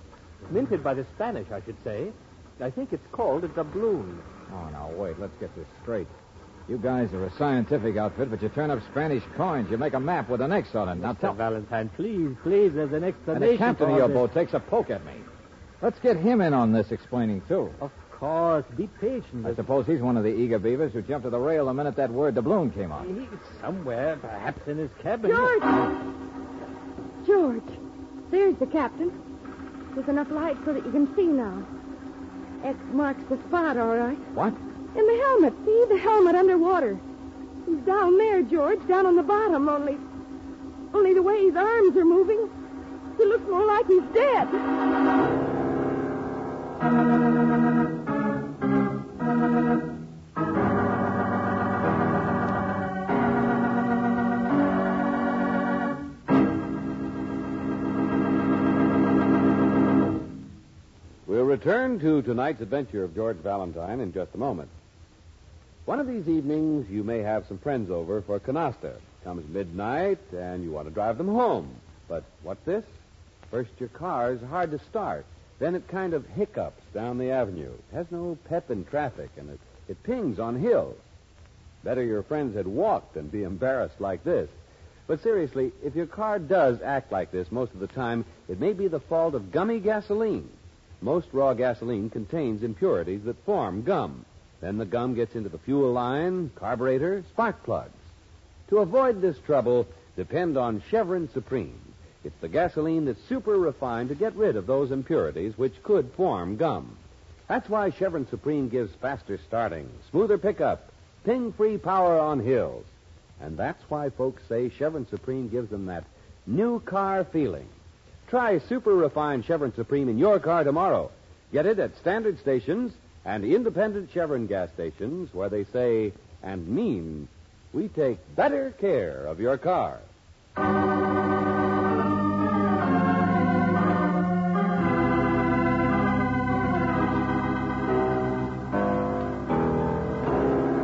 Minted by the Spanish, I should say. I think it's called a doubloon. Oh, now, wait. Let's get this straight. You guys are a scientific outfit, but you turn up Spanish coins. You make a map with an X on it. Now Mr. tell Valentine, please, please, there's an explanation And explanation. the captain of your this. boat takes a poke at me. Let's get him in on this explaining, too. Of course, be patient. I suppose he's one of the eager beavers who jumped to the rail the minute that word doubloon came out. He's somewhere, perhaps in his cabin. George! George, there's the captain. There's enough light so that you can see now. X marks the spot, all right. What? In the helmet. See the helmet underwater. He's down there, George, down on the bottom, only. Only the way his arms are moving, he looks more like he's dead. Return to tonight's adventure of George Valentine in just a moment. One of these evenings, you may have some friends over for canasta. Comes midnight, and you want to drive them home. But what's this? First, your car is hard to start. Then it kind of hiccups down the avenue. It has no pep in traffic, and it, it pings on hills. Better your friends had walked than be embarrassed like this. But seriously, if your car does act like this most of the time, it may be the fault of gummy gasoline. Most raw gasoline contains impurities that form gum. Then the gum gets into the fuel line, carburetor, spark plugs. To avoid this trouble, depend on Chevron Supreme. It's the gasoline that's super refined to get rid of those impurities which could form gum. That's why Chevron Supreme gives faster starting, smoother pickup, ping free power on hills. And that's why folks say Chevron Supreme gives them that new car feeling. Try super refined Chevron Supreme in your car tomorrow. Get it at standard stations and independent Chevron gas stations where they say and mean we take better care of your car.